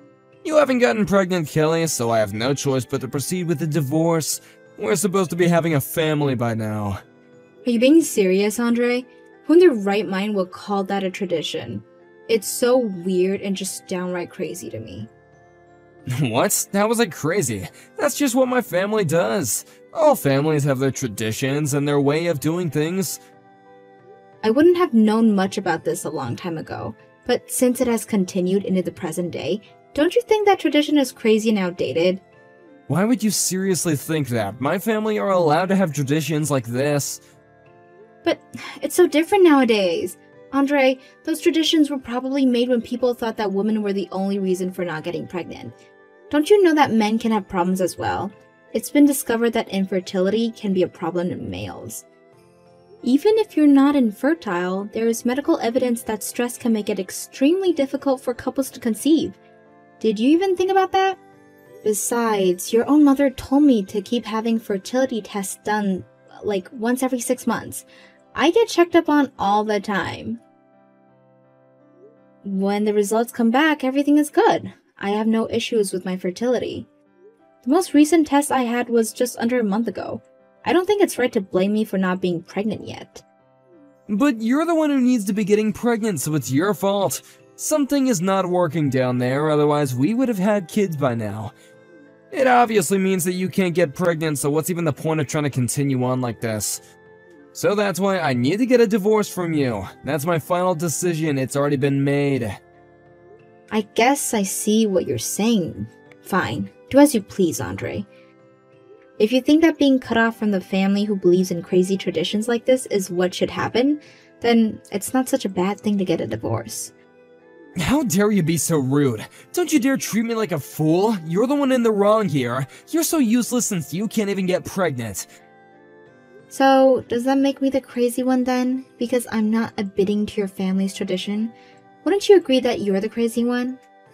You haven't gotten pregnant, Kelly, so I have no choice but to proceed with the divorce. We're supposed to be having a family by now. Are you being serious, Andre? Who in their right mind would call that a tradition? It's so weird and just downright crazy to me. What? That was like crazy. That's just what my family does. All families have their traditions and their way of doing things. I wouldn't have known much about this a long time ago, but since it has continued into the present day, don't you think that tradition is crazy and outdated? Why would you seriously think that? My family are allowed to have traditions like this. But it's so different nowadays. Andre, those traditions were probably made when people thought that women were the only reason for not getting pregnant. Don't you know that men can have problems as well? It's been discovered that infertility can be a problem in males. Even if you're not infertile, there is medical evidence that stress can make it extremely difficult for couples to conceive. Did you even think about that? Besides, your own mother told me to keep having fertility tests done like once every six months. I get checked up on all the time. When the results come back, everything is good. I have no issues with my fertility. The most recent test I had was just under a month ago. I don't think it's right to blame me for not being pregnant yet. But you're the one who needs to be getting pregnant, so it's your fault. Something is not working down there, otherwise we would have had kids by now. It obviously means that you can't get pregnant, so what's even the point of trying to continue on like this? So that's why I need to get a divorce from you. That's my final decision, it's already been made. I guess I see what you're saying. Fine. Do as you please, Andre. If you think that being cut off from the family who believes in crazy traditions like this is what should happen, then it's not such a bad thing to get a divorce. How dare you be so rude? Don't you dare treat me like a fool. You're the one in the wrong here. You're so useless since you can't even get pregnant. So, does that make me the crazy one then? Because I'm not abiding to your family's tradition? Wouldn't you agree that you're the crazy one?